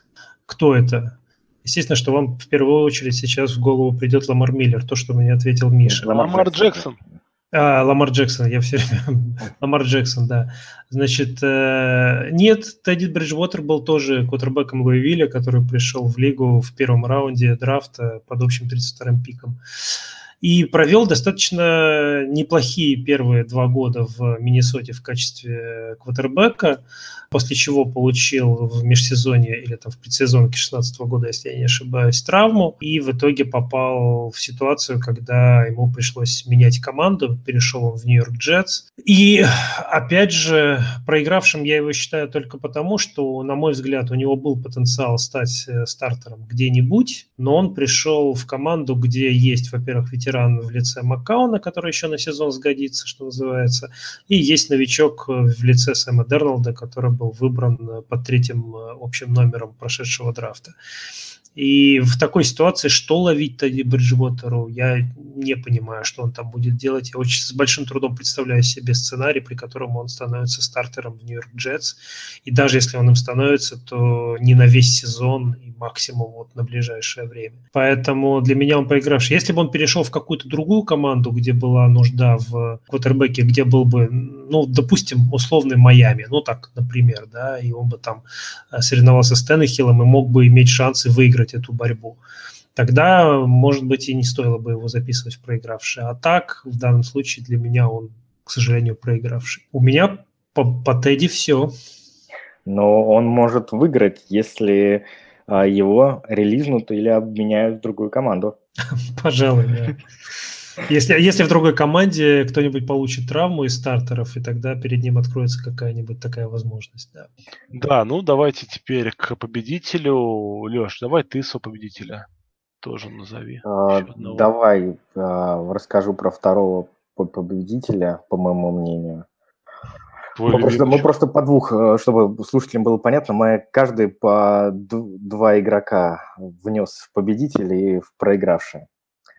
Кто это? Естественно, что вам в первую очередь сейчас в голову придет Ламар Миллер, то, что мне ответил Миша. Ламар, Ламар Джексон. А, Ламар Джексон, я все время... Ламар Джексон, да. Значит, э, нет, Тедди Бриджвотер был тоже квотербеком Луивилля, который пришел в лигу в первом раунде драфта под общим 32-м пиком. И провел достаточно неплохие первые два года в Миннесоте в качестве квотербека после чего получил в межсезонье или там в предсезонке 2016 года, если я не ошибаюсь, травму, и в итоге попал в ситуацию, когда ему пришлось менять команду, перешел он в Нью-Йорк Джетс. И, опять же, проигравшим я его считаю только потому, что, на мой взгляд, у него был потенциал стать э, стартером где-нибудь, но он пришел в команду, где есть, во-первых, ветеран в лице Маккауна, который еще на сезон сгодится, что называется, и есть новичок в лице Сэма Дернолда, который был выбран э, под третьим э, общим номером прошедшего драфта. И в такой ситуации что ловить Тедди Бриджвотеру, я не понимаю, что он там будет делать. Я очень с большим трудом представляю себе сценарий, при котором он становится стартером в Нью-Йорк Джетс. И даже если он им становится, то не на весь сезон и максимум вот на ближайшее время. Поэтому для меня он проигравший. Если бы он перешел в какую-то другую команду, где была нужда в квотербеке, где был бы, ну, допустим, условный Майами, ну так, например, да, и он бы там э, соревновался с Теннехиллом и мог бы иметь шансы выиграть эту борьбу, тогда, может быть, и не стоило бы его записывать в проигравший. А так, в данном случае, для меня он, к сожалению, проигравший. У меня по, по Тедди все. Но он может выиграть, если а, его релизнут или обменяют в другую команду. Пожалуй, да. Если, если в другой команде кто-нибудь получит травму из стартеров, и тогда перед ним откроется какая-нибудь такая возможность. Да, да ну давайте теперь к победителю. Леш, давай ты со победителя тоже назови. А, давай а, расскажу про второго победителя, по моему мнению. мы просто, мы просто по двух, э, чтобы слушателям было понятно, мы каждый по два игрока внес в победителей и в проигравшие.